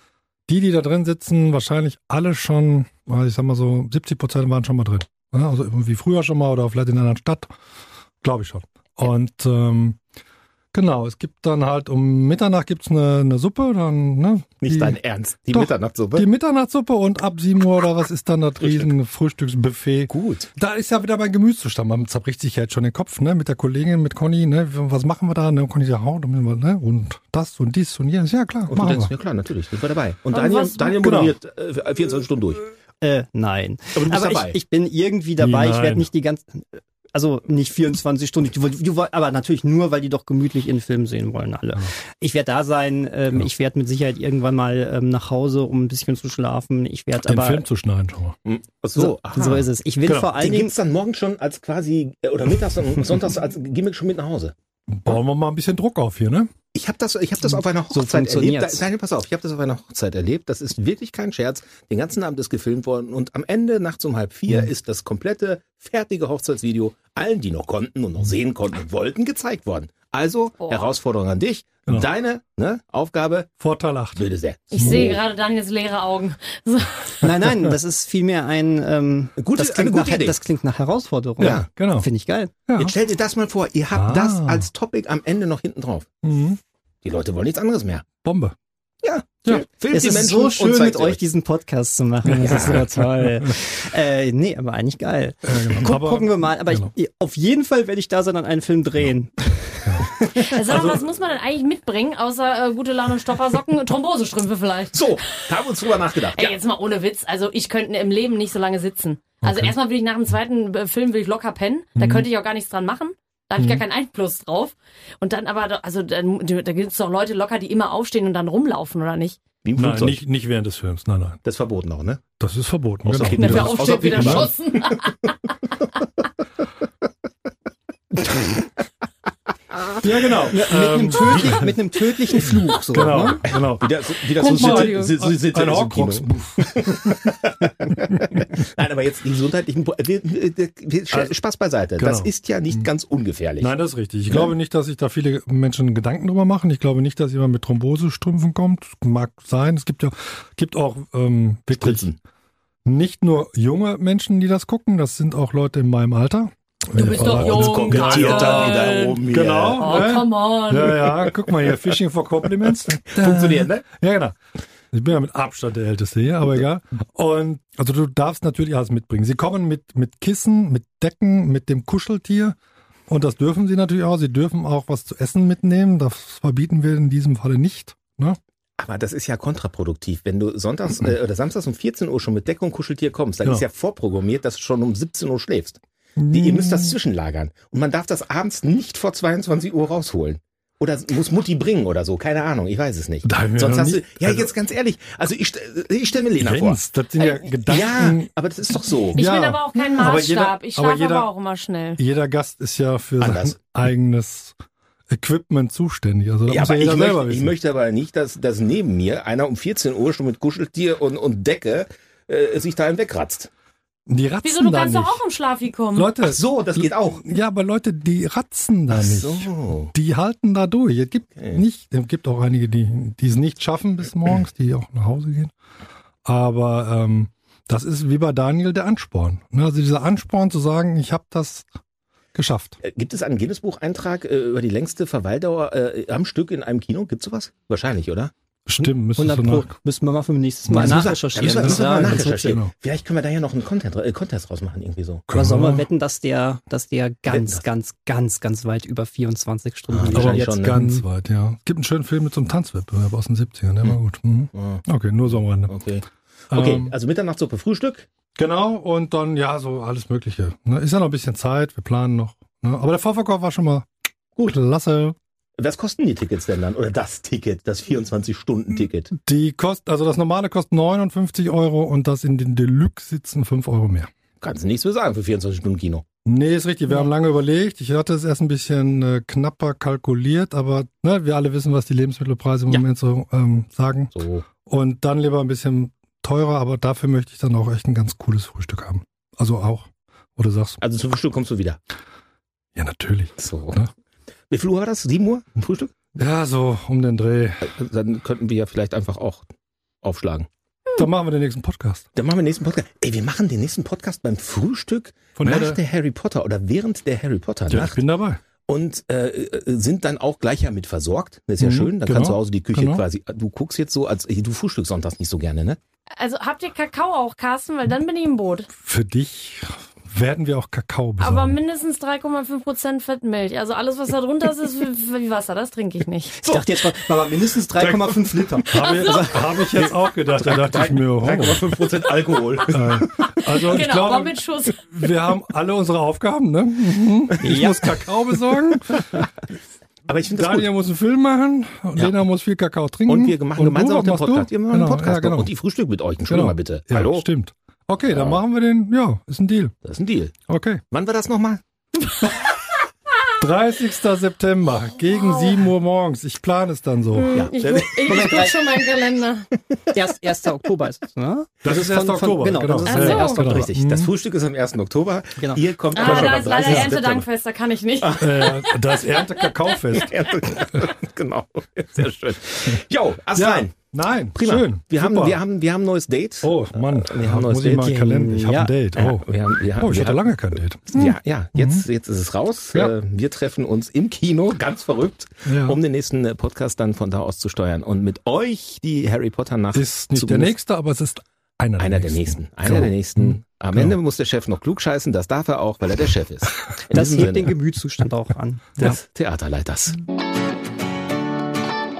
die, die da drin sitzen, wahrscheinlich alle schon, also ich sag mal so, 70 Prozent waren schon mal drin. Ne? Also irgendwie früher schon mal oder vielleicht in einer anderen Stadt. Glaube ich schon. Und ähm, genau, es gibt dann halt um Mitternacht gibt's eine, eine Suppe. Dann, ne? Nicht die, dein Ernst. Die Doch. Mitternachtssuppe. Die Mitternachtssuppe und ab 7 Uhr oder was ist dann das riesen Frühstücksbuffet. Gut. Da ist ja wieder mein Gemütszustand. Man zerbricht sich ja jetzt schon den Kopf, ne? Mit der Kollegin, mit Conny, ne? Was machen wir da? Ne? Und Conny sagt, hau, da müssen wir, ne? Und das und dies und jenes. Ja, klar, Und du machen denkst, wir. ja klar, natürlich, sind wir dabei. Und Aber Daniel, was- Daniel genau. moderiert äh, 24 Stunden durch. Äh, nein. Aber du bist aber dabei. Ich, ich bin irgendwie dabei. Ich Nein. werde nicht die ganze, also nicht 24 Stunden. Du, du, aber natürlich nur, weil die doch gemütlich in Film sehen wollen alle. Ich werde da sein. Ähm, Ich werde mit Sicherheit irgendwann mal ähm, nach Hause, um ein bisschen zu schlafen. Ich werde Den aber Film zu schneiden schon mal. Hm. Ach so, aha. so ist es. Ich will Genau. vor allen Den Dingen gibt's dann morgen schon als quasi, äh, oder mittags und sonntags als Gimmick schon mit nach Hause. Bauen wir mal ein bisschen Druck auf hier, ne? Ich habe das, ich hab das auf einer So Hochzeit erlebt. funktioniert's. Da- Daniel, pass auf, ich habe das auf einer Hochzeit erlebt. Das ist wirklich kein Scherz. Den ganzen Abend ist gefilmt worden und am Ende, nachts um halb vier, Mhm. ist das komplette, fertige Hochzeitsvideo allen, die noch konnten und noch sehen konnten und wollten, gezeigt worden. Also, Boah. Herausforderung an dich. Genau. Deine ne, Aufgabe, Vorteil 8. wilde sehr. Ich sehe gerade Daniels leere Augen. So. Nein, nein, das ist vielmehr ein. Ähm, Gute- das, klingt eine gute nach, Idee. das klingt nach Herausforderung. Ja, genau. Finde ich geil. Ja. Jetzt stellt ihr das mal vor. Ihr habt Ah. das als Topic am Ende noch hinten drauf. Mhm. Die Leute wollen nichts anderes mehr. Bombe. Ja. Ja. Filmt Es die ist Menschen so und schön, zeigt sie mit euch diesen Podcast zu machen. Das ist immer toll. äh, nee, aber eigentlich geil. genau. Mhm. Guck, Aber- gucken wir mal. Aber genau. ich, auf jeden Fall werde ich da sein und einen Genau. Film drehen. Sag mal, was muss man denn eigentlich mitbringen, außer äh, gute Laune, Stoppersocken, Thrombosestrümpfe vielleicht? So, haben uns drüber nachgedacht. Ey, jetzt mal ohne Witz. Also ich könnte im Leben nicht so lange sitzen. Also erstmal würde ich nach dem zweiten äh, Film würde ich locker pennen. Mhm. Da könnte ich auch gar nichts dran machen. Da habe ich gar keinen Einfluss drauf. Und dann aber, da- also dann, da gibt es doch Leute locker, die immer aufstehen und dann rumlaufen, oder nicht? Wie im Nein, Flugzeug. nicht, nicht während des Films. Nein, nein. Das ist verboten auch, ne? Das ist verboten. Außer Kinder- Wenn Ja, wir außer aufstehen, wieder Pipi-Mann. schossen. Ja, genau. Mit, einem, tödlichen, mit einem tödlichen Fluch. So, Genau, ne? genau. Wie das, wie das so Guck mal, sitzt- Audio. sitzt- sitzt- sitzt- Ein im Horcrux. Kino. Nein, aber jetzt die gesundheitlichen Pro- wir- wir- wir- Also, Spaß beiseite. Das genau. ist ja nicht ganz ungefährlich. Nein, das ist richtig. Ich glaube nicht, dass sich da viele Menschen Gedanken drüber machen. Ich glaube nicht, dass jemand mit Thrombosestrümpfen kommt. Mag sein. Es gibt ja gibt auch ähm, wirklich Spritzen. nicht nur junge Menschen, die das gucken. Das sind auch Leute in meinem Alter. Äh, Du bist doch Uns jung, kommentiert Daniel. da wieder oben. Genau. Oh, ne? come on. Ja, ja. Guck mal hier, Fishing for Compliments. Funktioniert, ne? Ja, genau. Ich bin ja mit Abstand der Älteste hier, aber egal. Und also du darfst natürlich alles mitbringen. Sie kommen mit, mit Kissen, mit Decken, mit dem Kuscheltier. Und das dürfen sie natürlich auch. Sie dürfen auch was zu essen mitnehmen. Das verbieten wir in diesem Falle nicht. Ne? Aber das ist ja kontraproduktiv. Wenn du sonntags äh, oder samstags um 14 Uhr schon mit Deckung Kuscheltier kommst, dann Ja. ist ja vorprogrammiert, dass du schon um 17 Uhr schläfst. Die, ihr müsst das zwischenlagern. Und man darf das abends nicht vor 22 Uhr rausholen. Oder muss Mutti bringen oder so, keine Ahnung, ich weiß es nicht. Da haben wir Sonst noch hast du, nie- ja, also- jetzt ganz ehrlich, also ich, st- ich stelle mir Lena vor. Jens, das sind Äh, ja Gedanken. Ja, aber das ist doch so. Ich Ja. bin aber auch kein Aber Maßstab. jeder- ich aber schlafe aber, jeder- auch immer schnell. Jeder Gast ist ja für Anders. sein eigenes Equipment zuständig. Also da Ja, muss ja aber ich jeder selber möchte, ich wissen. möchte aber nicht, dass, dass neben mir einer um 14 Uhr schon mit Kuscheltier und, und Decke äh, sich da hinwegkratzt. die ratzen Wieso, du da kannst nicht. doch auch im Schlafi kommen. Leute, Ach so, das geht auch. ja, aber Leute, die ratzen da nicht. Die halten da durch. Es gibt Okay. nicht, es gibt auch einige, die, die es nicht schaffen bis morgens, die auch nach Hause gehen. Aber ähm, das ist wie bei Daniel der Ansporn. Ne? Also dieser Ansporn zu sagen, ich habe das geschafft. Äh, Gibt es einen Guinness-Buch-Eintrag äh, über die längste Verweildauer äh, am Stück in einem Kino? Gibt's sowas? Wahrscheinlich, oder? Stimmt, müsstest 100 du Pro. nach. Müssen wir mal für nächstes Mal Das muss er- nachrecherchieren. da das müssen wir- müssen ja, wir mal das wird's nachrecherchieren. genau. Vielleicht können wir da ja noch einen Content, äh, Contest draus machen, irgendwie so. Aber sollen wir Genau. wetten, dass der, dass der Wetten. ganz, ganz, ganz, ganz weit über 24 Stunden liegt? Aber Wahrscheinlich jetzt schon, ne? ganz weit, ja. Es gibt einen schönen Film mit so einem Tanzwettbewerb aus den 70ern, der war gut. Mhm. Ah, Okay, nur so am Rande. Okay. Okay, Ähm, also Mitternachtssuppe, Frühstück. Genau, und dann, ja, so alles Mögliche. Ne? Ist ja noch ein bisschen Zeit, wir planen noch. Ne? Aber der Vorverkauf war schon mal Gut. klasse. Was kosten die Tickets denn dann? Oder das Ticket, das 24-Stunden-Ticket? Die kost, also das normale kostet 59 Euro und das in den Deluxe sitzen 5 Euro mehr. Kannst du nichts mehr sagen für 24-Stunden-Kino. Nee, ist richtig. Wir haben lange überlegt. Ich hatte es erst ein bisschen äh, knapper kalkuliert, aber ne, wir alle wissen, was die Lebensmittelpreise im Ja. Moment so ähm, sagen. So. Und dann lieber ein bisschen teurer, aber dafür möchte ich dann auch echt ein ganz cooles Frühstück haben. Also auch, wo du sagst, Also zum Frühstück kommst du wieder. ja natürlich. So. Ja. Wie viel Uhr war das? 7 Uhr? Ein Frühstück? Ja, so um den Dreh. Äh, Dann könnten wir ja vielleicht einfach auch aufschlagen. Dann machen wir den nächsten Podcast. Dann machen wir den nächsten Podcast. Ey, wir machen den nächsten Podcast beim Frühstück Von nach daher- der Harry Potter oder während der Harry Potter Ja, ich Nacht bin dabei. und äh, äh, sind dann auch gleich ja mit versorgt. Das ist ja Mhm, schön. Dann kannst genau, du zu Hause die Küche genau. quasi. Du guckst jetzt so, als du frühstückst sonntags nicht so gerne, ne? Also habt ihr Kakao auch, Carsten? Weil dann bin ich im Boot. Für dich werden wir auch Kakao besorgen. Aber mindestens 3,5% Fettmilch. Also alles, was da drunter ist, ist wie wie Wasser. Das trinke ich nicht. Ich dachte jetzt mal, aber mindestens 3,5 Liter. Habe hab ich jetzt auch gedacht. Da dachte ich mir, oh. äh, 3,5% Alkohol. Also ich genau, aber glaube, mit Schuss. wir haben alle unsere Aufgaben. Ne? Mhm. Ich muss Kakao besorgen, Aber ich finde das Daniel gut. muss einen Film machen, Lena muss viel Kakao trinken. Und wir machen du, gemeinsam auch was den machst du? Podcast. Wir machen genau, einen Podcast ja, genau. und die Frühstück mit euch. Entschuldigung genau. mal bitte. Ja, Hallo? stimmt. Okay, dann machen wir den. Ja, ist ein Deal. Das ist ein Deal. Okay. Wann war das nochmal? 30. September gegen 7 Uhr morgens. Ich plane es dann so. Ja. Ich, gu- ich, ich guck schon meinen Kalender. Erst, 1. Oktober ist es, ne? Das ist 1. Von- von- Oktober. genau, das ist der 1. Oktober. Richtig. Das Frühstück ist am 1. Oktober. Genau. Ihr kommt Ah, schon da am ist leider 30. Erntedankfest, da kann ich nicht. Äh, das Ernte-Kakaofest. September. genau. Sehr schön. Jo, Astrein. Nein, Prima. schön. Wir, haben, Super. wir, haben, wir haben ein neues Date. Oh äh, Mann, Wir haben neues muss ich mal einen Date. Kalender. Ich habe Ja. ein Date. Ja, Oh. wir haben, wir haben, oh, ich wir hatte haben, lange kein Date. Ja, ja jetzt, jetzt ist es raus. Ja. Äh, Wir treffen uns im Kino, ganz verrückt, Ja. um den nächsten äh, Podcast dann von da aus zu steuern und mit euch die Harry Potter Nacht. Ist nicht zu der genießen. nächste, aber es ist einer der Einer der nächsten. nächsten. Einer der nächsten. Am Genau. Ende muss der Chef noch klug scheißen, das darf er auch, weil er der Chef ist. In Das diesem hebt den Sinne, Gemütszustand auch an. des Theaterleiters.